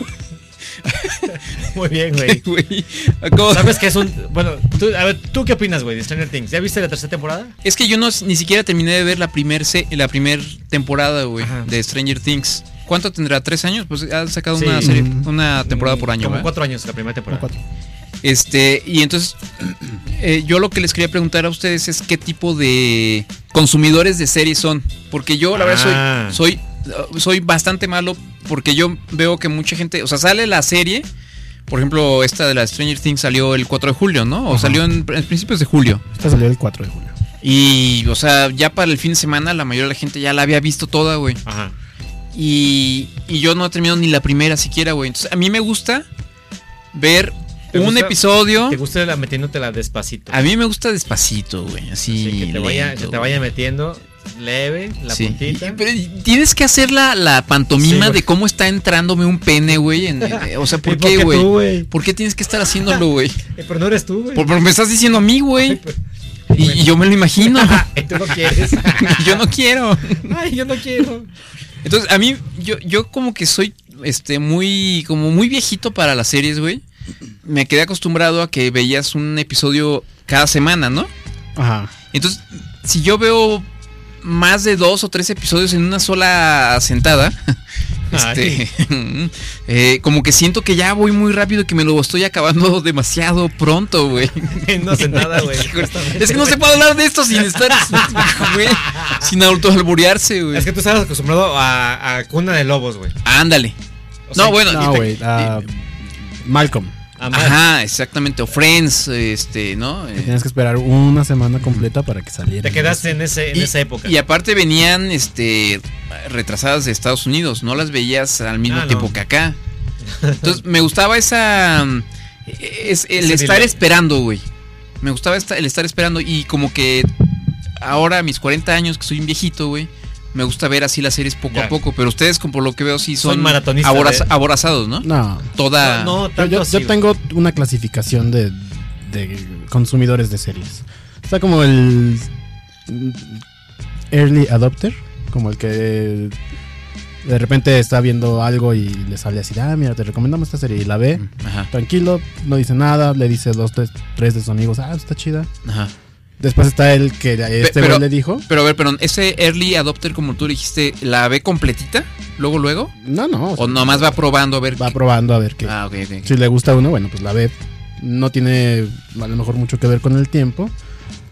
Muy bien, güey. Güey, acabo- ¿Sabes qué es un...? Bueno, tú, a ver, ¿tú qué opinas, güey, de Stranger Things? ¿Ya viste la tercera temporada? Es que yo no, ni siquiera terminé de ver la primer, se- la primer temporada, güey, Ajá. de Stranger Things. ¿Cuánto tendrá? ¿Tres años? Pues han sacado Sí. una serie, Mm. una Ah, temporada por Mm, año, Como ¿verdad? cuatro años la primera temporada. Cuatro. Este, y entonces, eh, yo lo que les quería preguntar a ustedes es qué tipo de consumidores de series son. Porque yo, la Ah. verdad, soy, soy, soy bastante malo porque yo veo que mucha gente, o sea, sale la serie. Por ejemplo, esta de la Stranger Things salió el 4 de julio, ¿no? O salió en, en principios de julio. Esta Este salió el 4 de julio. Y, o sea, ya para el fin de semana la mayoría de la gente ya la había visto toda, güey. Ajá. Y, y yo no he terminado ni la primera siquiera, güey. Entonces, a mí me gusta ver ¿Te un gusta? episodio. Te gusta la metiéndote la despacito. A mí me gusta despacito, güey. Así. Así que te vaya, lento, que te vaya metiendo. leve, la Sí. puntita. Tienes que hacer la, la Sí, pantomima güey. de cómo está entrándome un pene, güey. en- en- eh, o sea, ¿por qué, güey? ¿Por qué tienes que estar haciéndolo, güey? Eh, pero no eres tú, güey. Por- Porque me estás diciendo a mí, güey. Y, y yo me lo imagino. Y Ah, eh, tú no quieres. Y yo no quiero. Ay, yo no quiero. Entonces, a mí, yo, yo como que soy este muy, como muy viejito para las series, güey. Me quedé acostumbrado a que veías un episodio cada semana, ¿no? Ajá. Entonces, si yo veo más de dos o tres episodios en una sola sentada, este, eh, como que siento que ya voy muy rápido y que me lo estoy acabando demasiado pronto, güey. No sé nada, güey. justamente, Es que no se puede hablar de esto sin estar, güey, sin autoalburearse, güey. Es que tú estabas acostumbrado a, a cuna de lobos, güey. Ándale. O sea, no, bueno, No, y- Eh. güey. y- ah, Malcolm. a madre. Ajá, exactamente. O Friends, este, ¿no? Que Eh, Tienes que esperar una semana completa para que saliera. Te quedaste en, ese, en esa época. Y aparte venían este retrasadas de Estados Unidos, no las veías al mismo Ah, no. tiempo que acá. Entonces me gustaba esa mm, es el Ese estar delay. esperando, güey. Me gustaba esta- el estar esperando y como que ahora a mis 40 años que soy un viejito, güey, me gusta ver así las series poco Ya. a poco, pero ustedes como por lo que veo sí Son son, maratonistas, aboraz- ¿eh? aborazados, ¿no? No. Toda No, Yo, tanto yo- así, yo güey. tengo una clasificación de, de consumidores de series. Está como el mm, early adopter, como el que de repente está viendo algo y le sale así, ah, mira, te recomendamos esta serie y la ve. Ajá, Tranquilo, no dice nada, le dice dos, tres, tres de sus amigos, ah, está chida. ajá. Después está el que este pero- güey le dijo. Pero a ver, perdón, ese early adopter como tú dijiste, ¿la ve completita? Luego luego No, no. o sea, o nomás va probando a ver va qué- probando a ver qué. Ah, ok, ok, ok. Si le gusta uno, bueno, pues la ve. No tiene a lo mejor mucho que ver con el tiempo.